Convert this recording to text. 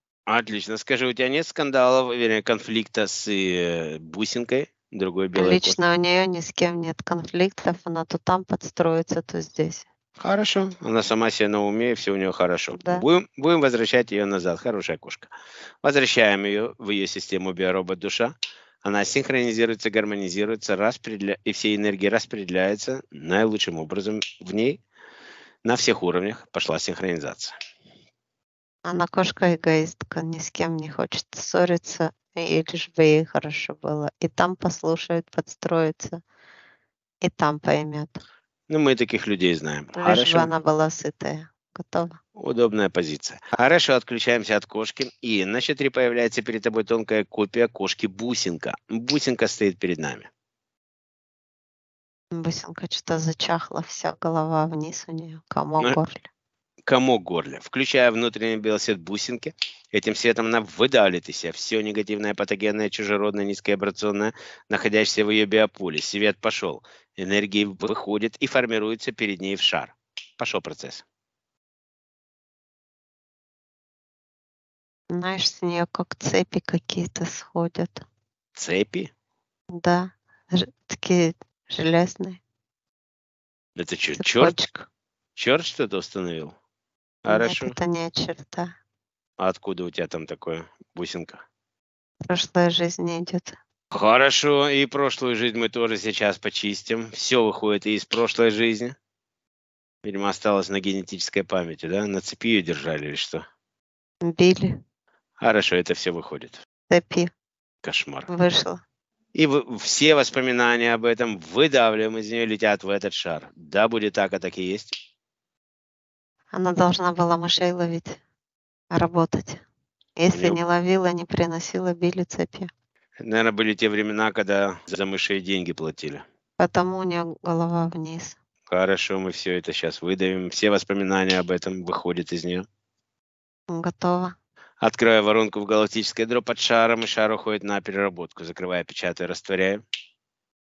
Отлично. Скажи, у тебя нет скандалов, вернее, конфликта с э, бусинкой, другой белой кошкой? Лично у нее ни с кем нет конфликтов. Она то там подстроится, то здесь. Хорошо. Она сама себе на уме, и все у нее хорошо. Да. Будем, будем возвращать ее назад. Хорошая кошка. Возвращаем ее в ее систему биоробот душа. Она синхронизируется, гармонизируется, распределя... и все энергии распределяются наилучшим образом в ней. На всех уровнях пошла синхронизация. Она кошка-эгоистка, ни с кем не хочет ссориться, и лишь бы ей хорошо было. И там послушает, подстроится, и там поймет. Ну, мы таких людей знаем. Лишь бы она была сытая. Готова. Удобная позиция. Хорошо, отключаемся от кошки. И на счет три появляется перед тобой тонкая копия кошки Бусинка. Бусинка стоит перед нами. Бусинка что-то зачахла, вся голова вниз у нее, комок Ну, горле. комок горле. Включая внутренний белосвет бусинки, этим светом она выдавливает из себя все негативное, патогенное, чужеродное, низковибрационное, находящееся в ее биополе. Свет пошел. Энергия выходит и формируется перед ней в шар. Пошел процесс. Знаешь, с нее как цепи какие-то сходят. Цепи? Да, ж- такие железные. Это что, черт? Черт что-то установил? Нет, Хорошо. это не черта. А откуда у тебя там такое бусинка? Прошлая жизнь идет. Хорошо, и прошлую жизнь мы тоже сейчас почистим. Все выходит из прошлой жизни. Видимо, осталось на генетической памяти, да? На цепи ее держали или что? Били, Хорошо, это все выходит. цепи, Кошмар. вышло. И все воспоминания об этом выдавливаем из нее, летят в этот шар. Да, будет так, а так и есть. Она должна была мышей ловить, работать. Если Мне- не ловила, не приносила, били цепи. Наверное, были те времена, когда за мышей деньги платили. Потому у нее голова вниз. Хорошо, мы все это сейчас выдавим. Все воспоминания об этом выходят из нее. Готово. Открывая воронку в галактическое ядро под шаром, и шар уходит на переработку. Закрывая, печатая, растворяя.